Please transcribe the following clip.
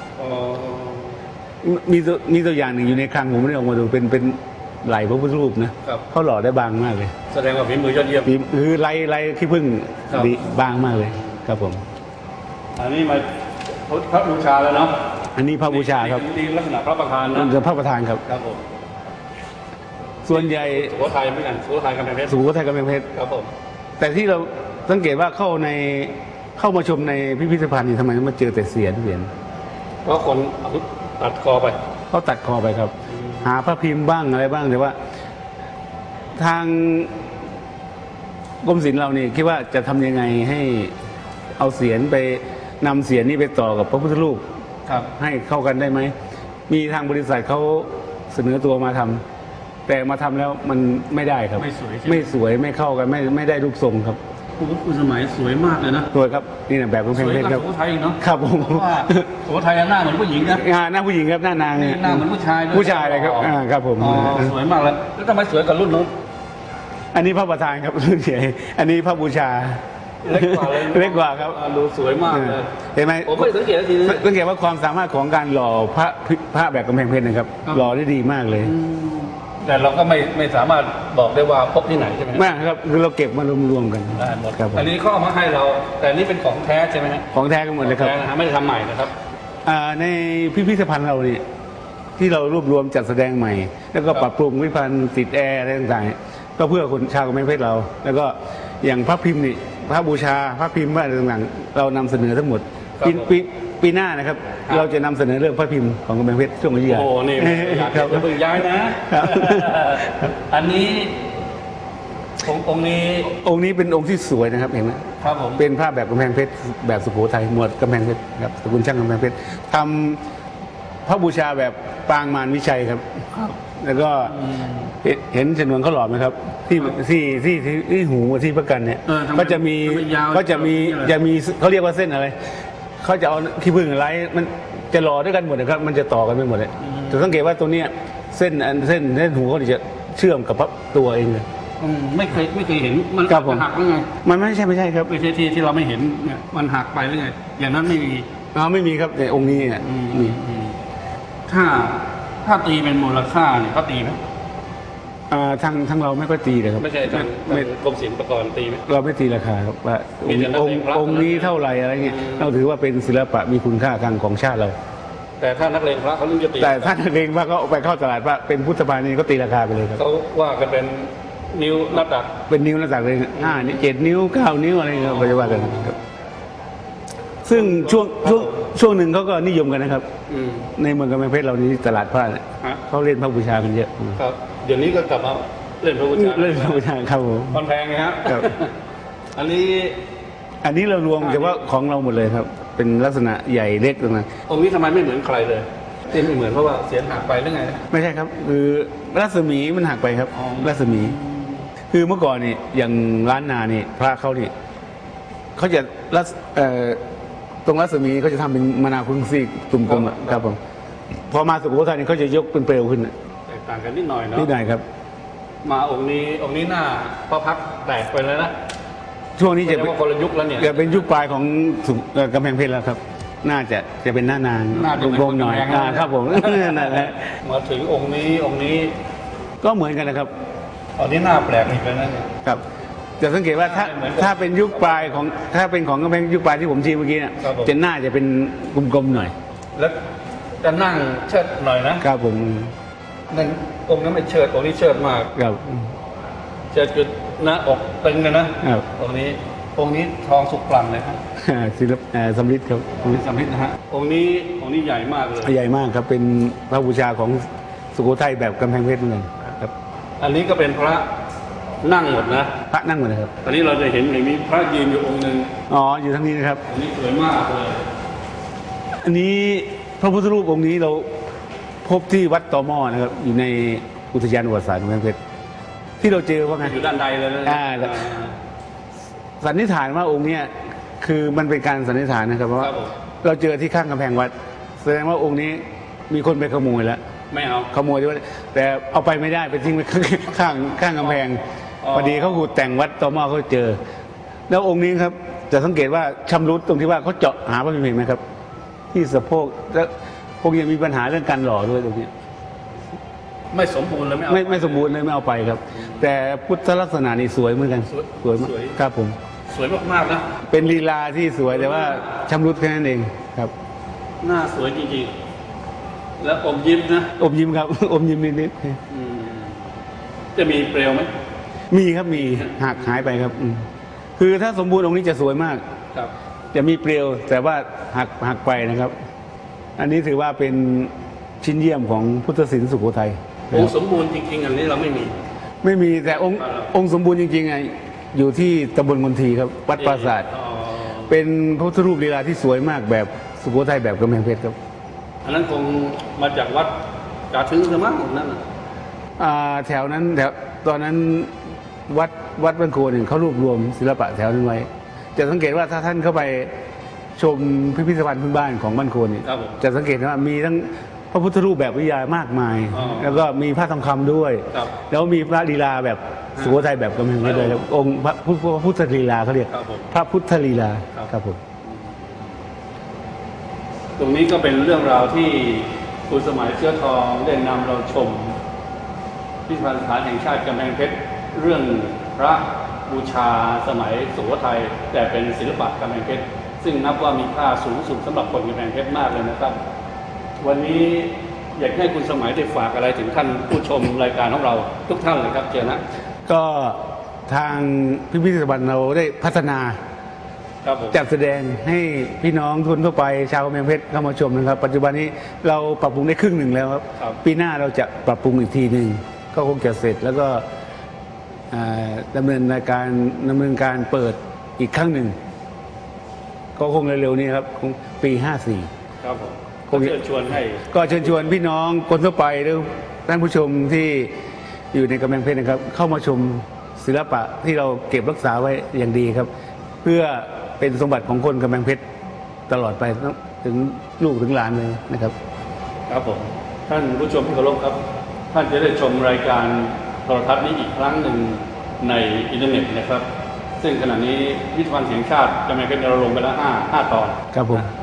อ๋อมีตัวมีตัวอย่างหนึ่งอยู่ในคลังผมไม่ได้เออกมาดูเป็นเป็นไหลพระพุทธรูปนะครับ เขาหล่อได้บางมากเลยแสดงว่าฝีมือยอดเยี่ยมปีคือไรไรขี้ผึ้งครับ ดีบางมากเลยครับผม อันนี้มาพระบูชาแล้วเนาะอันนี้พระบูชาครับนี่ลักษณะพระประธานนะมันจะพระประธานครับ ครับผม ส่วนใหญ่สุโขทัยเหมือนกันสุโขทัยกำแพงเพชรสุโขทัยกำแพงเพชรครับผมแต่ที่เราสังเกตว่าเข้าในเข้ามาชมในพิพิธภัณฑ์นี่ทำไมมาเจอแต่เสียนเสียนเพราะคนเอาตัดคอไปเขาตัดคอไปครับ หาพระพิมพ์บ้างอะไรบ้างแต่ว่า ทางกรมศิลป์เรานี่คิดว่าจะทำยังไงให้เอาเสียนไปนำเสียนนี้ไปต่อกับพระพุทธรูปครับ ให้เข้ากันได้ไหมมีทางบริษัทเขาเสนอตัวมาทำ แต่มาทำแล้วมันไม่ได้ครับ ไม่สวยใช่ไหม ไม่สวยไม่เข้ากันไม่ไม่ได้รูปทรงครับโอ้โหคุณสมัยสวยมากเลยนะตัวครับนี่นะแบบกำแพสงวยเพชรกคว่ารับสุโขทัยอีกเนาะครับผมเพราะว่าสุโขทัยหน้าเหมือนผู้หญิงนะงานหน้าผู้หญิงครับหน้านางนี่หน้าเหมือนผู้ชายด้วยผู้ชายเลยครับอ่าครับผมอ๋อสวยมากเลยแล้วทำไมสวยกว่ารุ่นนู้น อันนี้พระประธานครับรุ่นใหญ่อันนี้พระบูชาเล็กกว่าเลยเล็กกว่าครับอ่ดูสวยมากเลยเห็นไหม ผมไม่สังเกตนาทีนี้สังเกตว่าความสามารถของการหล่อพระพระแบบกำแพงเพชรนะครับครับ หล่อได้ดีมากเลย แต่เราก็ไม่ไม่สามารถบอกได้ว่าพบที่ไหนใช่ไหมมากครับคือเราเก็บมารวมๆกันได้หมดครับผมอันนี้เขาเอามาให้เรา แต่นี่เป็นของแท้ใช่ไหมฮะของแท้กันหมดเลยครับ แท้นะฮะไม่ได้ทำใหม่นะครับ อ่าในพิพิธภัณฑ์เราเนี่ยที่เรารวบรวมจัดแสดงใหม่ แล้วก็ครับ ปรับปรุงพิพิธภัณฑ์ติดแอร์อะไรต่างๆ ก็เพื่อคนชาวกำแพงเพชรเรา แล้วก็อย่างพระพิมพ์นี่พระบูชาพระพิมพ์อะไรต่างๆเรานำเสนอทั้งหมดปีปี ปีหน้านะครับ เราจะนำเสนอเรื่องพระพิมพ์ของกำแพงเพชรช่วงอายุทยาโอ้นี่อยากครับจะเพิ่งย้ายนะ ครับ อันนี้องค์องค์นี้องค์นี้เป็นองค์ที่สวยนะครับเห็นไหมครับผมเป็นภาพแบบกำแพงเพชรแบบสุโขทัยหมวดกำแพงเพชรครับสกุลช่างกำแพงเพชรทำพระบูชาแบบปางมารวิชัยครับแล้วก็เห็นเห็นจำนวนเขาหลอมไหมครับ ที่ที่ที่ที่ที่หูที่พระกันเนี่ยเออทำไมก็จะมีทำไมยาวก็จะมีจังเลยจะมีเขาเรียกว่าเส้นอะไร เขาจะเอาขี้ผึ้งอะไรมันจะหล่อด้วยกันหมดนะครับ มันจะต่อกันไปหมดเลยจะสังเกตว่าตัวเนี้ยเส้นอันเส้นเส้นหูเขาจะเชื่อมกับพระตัวเองเลยอืมไม่เคยไม่เคยเห็นมันครับผม หักหรือไงมันไม่ใช่ไม่ใช่ครับไม่ใช่ที่ที่เราไม่เห็นเนี่ยมันหักไปหรือไงอย่างนั้นไม่มีอ๋อไม่มีครับในองค์นี้เนี่ยอืมมี อืมถ้าถ้าตีเป็นมูลค่าเนี่ยเขาตีไหม อ่าทางทางเราไม่ค่อยตีเลยครับ ไม่ใช่ทางไม่ กรมศิลปากรตีไหม เราไม่ตีราคาครับว่ามีแต่นักองเลงค์พระองค์นี้เท่าไหร่อะไรเงี้ยอืม เราถือว่าเป็นศิลปะมีคุณค่าทางของชาติเรา แต่ถ้านักเลงพระเขาเรื่องจะตีแต่ถ้าเองว่าเขาเอาไปเข้าตลาดว่าเป็นพุทธบาลนี่ก็ตีราคาไปเลยครับ เขาว่ากันเป็นนิ้วนับดัก เป็นนิ้วระดับเลยห้านิ้วเจ็ดนิ้วเก้านิ้วอะไรเงี้ยก็จะว่ากันครับ ซึ่งช่วงช่วงช่วงหนึ่งเขาก็นิยมกันนะครับ อืม ในเมืองกำแพงเพชรเรานี้ตลาดผ้าเนี่ยฮะ เขาเล่นพระบูชากันเยอะ ครับ เดี๋ยวนี้ก็กลับมาเล่นพระพุทธเล่นพระบูชาครับผมมันแพงไงฮะครับ อันนี้อันนี้เรารวมเฉพาะของเราหมดเลยครับ เป็นลักษณะใหญ่เล็กตรงนั้นองค์นี้ทำไมไม่เหมือนใครเลยที่ไม่เหมือนเพราะว่าเสียนหักไปหรือไง ไม่ใช่ครับ คือรัศมีมันหักไปครับอ๋อรัศมี คือเมื่อก่อนนี่อย่างร้านนานี่พระเขานี่เขาจะรัศเอ่อตรงรัศมีเขาจะทำเป็นมะนาวพึ่งซีกตุ่มกลมอะครับผมพอมาสุโขทัยนี่เขาจะยกเป็นเปลวขึ้นอะแตกต่างกันนิดหน่อยเนาะนิดหน่อยครับ มาองค์นี้องค์นี้หน้าพระพักตร์แตกไปเลยนะช่วงนี้แสจะดงเป็นว่าคนละยุคแล้วเนี่ย จะเป็นยุคปลายของสุเอ่อกำแพงเพชรแล้วครับ น่าจะจะเป็นหน้านางน่าจะเป็นกลมๆหน่อยกำแพงอ่าแล้วครับผม นั่นแหละมาถึงองค์นี้องค์นี้ก็เหมือนกันนะครับ องค์นี้หน้าแปลกอีกแล้วนะเนี่ย ครับจะสังเกตว่าถ้าเหมือนกันถ้าเป็นยุคปลายของถ้าเป็นของกำแพงยุคปลายที่ผมชี้เมื่อกี้เนี่ยครับผม จะหน้าจะเป็นกลมๆหน่อย แล้วจะนั่งเชิดหน่อยนะครับผม นั่นองค์นั้นไม่เชิดองค์นี้เชิดมากครับเชิดจุดหน้าอกตึงเลยนะครับองค์นี้องค์นี้ทองสุกปลั่นเลยครับศิลปเอ่อสำริดครับองค์นี้สำริดนะฮะองค์นี้องค์นี้ใหญ่มากเลยใหญ่มากครับเป็นพระบูชาของสุโขทัยแบบกำแพงเพชรเหมือนกันครับ อันนี้ก็เป็นพระนั่งหมดนะพระนั่งหมดเลยครับตอนนี้เราจะเห็นอย่างนี้พระยืนอยู่องค์หนึ่งอ๋ออยู่ทั้งนี้นะครับอันนี้สวยมากเลย อันนี้พระพุทธรูปองค์นี้เรา พบที่วัดตอหม้อนะครับ อยู่ในอุทยานประวัติศาสตร์กำแพงเพชรที่เราเจอว่าไง อยู่ด้านใดเลยนะอ่าสันนิษฐานว่าองค์เนี้ยคือมันเป็นการสันนิษฐานนะครับเพราะคว่ารับผมเราเจอที่ข้างกำแพงวัด แสดงว่าองค์นี้มีคนไปขโมยแล้ว ไม่เอา ขโมยที่วัดแต่เอาไปไม่ได้ไปทิ้งไว้ข้างข้างข้างกำแพงอ๋อ พอดีเขาขุดแต่งวัดต่อมาเขาเจอ แล้วองค์นี้ครับจะสังเกตว่าชำรุดตรงที่ว่าเขาเจาะหาพระพิมพ์เห็นไหมครับ ที่สะโพกแล้วพ วกยังมีปัญหาเรื่องการหล่อด้วยตรงนี้ไม่สมบูรณ์เลยไม่เอาไม่ไม่สมบูรณ์เลยไม่เอาไปครับ แต่พุทธลักษณะนี่สวยเหมือนกัน สวยมากสวยครับผม สวยมากๆนะ เป็นลีลาที่สวยแต่ว่าชำรุดแค่นั้นเองครับ หน้าสวยจริงๆ แล้วอมยิ้มนะ อมยิ้มครับ อมยิ้มนิดอืมจะมีเปลวไหมๆมีครับมีหักหายไปครับอืมคือถ้าสมบูรณ์องค์นี้จะสวยมาก ครับ จะมีเปลวแต่ว่าหักหักไปนะครับ อันนี้ถือว่าเป็นชิ้นเยี่ยมของพุทธศิลป์สุโขทัยนะองคค์รับสมบูรณ์จริง ๆ อันนี้เราไม่มี ไม่มีแต่องค์อ่าองค์สมบูรณ์จริงๆไงอยู่ที่ตำบลกุนทีครับ วัดปราสาทอ๋อเป็นพระพุทธรูปลีลาที่สวยมากแบบสุโขทัยแบบกำแพงเพชรครับ อันนั้นคงมาจากวัดกาถึงหรือมั้งนั่นน่ะอ่าแถวนั้นแถวตอนนั้นวัดวัดบ้านโคเนี่ยเขารวบรวมศิลปะแถวนั้นไว้ จะสังเกตว่าถ้าท่านเข้าไป ชมพิพิธภัณฑ์พื้นบ้านของบ้านโคเนี่ยครับผมจะสังเกตว่ามีทั้งพระพุทธรูปแบบวิทยามากมาย อ๋อแล้วก็มีพระทองคำด้วย ครับแล้วมีพระลีลาแบบสุโขทัยแบบกำแพงเพชรด้วยครับองค์พระพุทธพระพุทธลีลาเขาเรียกครับผมพระพุทธลีลาครับ ครับผม ตรงนี้ก็เป็นเรื่องราวที่คุณสมัยเชื้อทองได้นำเราชมพิพิธภัณฑ์สถานแห่งชาติกำแพงเพชรเรื่องพระบูชาสมัยสุโขทัยแต่เป็นศิลปะกำแพงเพชร ซึ่งนับว่ามีค่าสูงสุดสำหรับคนกำแพงเพชรมากเลยนะครับ วันนี้อยากให้คุณสมัยได้ฝากอะไรถึงท่านผู้ชมรายการของเราทุกท่านเลยครับเจอนะก็ทางพิพิธภัณฑ์เราได้พัฒนาครับผมจัดแสดงให้พี่น้องทุนทั่วไปชาวกำแพงเพชรเข้ามาชมนะครับ ปัจจุบันนี้เราปรับปรุงได้ครึ่งหนึ่งแล้วครับครับปีหน้าเราจะปรับปรุงอีกทีหนึ่งก็คงจะเสร็จแล้วก็อ่าดำเนินรายการดำเนินการเปิดอีกครั้งหนึ่ง ก็คงเร็วๆนี้ครับคงปี54ครับผมคงเชิญชวนให้ก็เชิญชวนพี่น้องคนทั่วไปหรือท่านผู้ชมที่อยู่ในกำแพงเพชรนะครับ เข้ามาชมศิลปะที่เราเก็บรักษาไว้อย่างดีครับ เพื่อเป็นสมบัติของคนกำแพงเพชรตลอดไปถึงลูกถึงหลานเลยนะครับ ครับผมท่านผู้ชมที่เคารพครับ ท่านจะได้ชมรายการโทรทัศน์นี้อีกครั้งหนึ่งในอินเทอร์เน็ตนะครับ ซึ่งขณะนี้วิทยาลัยเสียงชาติกำลังเป็นเราลงไปแล้วห้าห้าตอนครับผม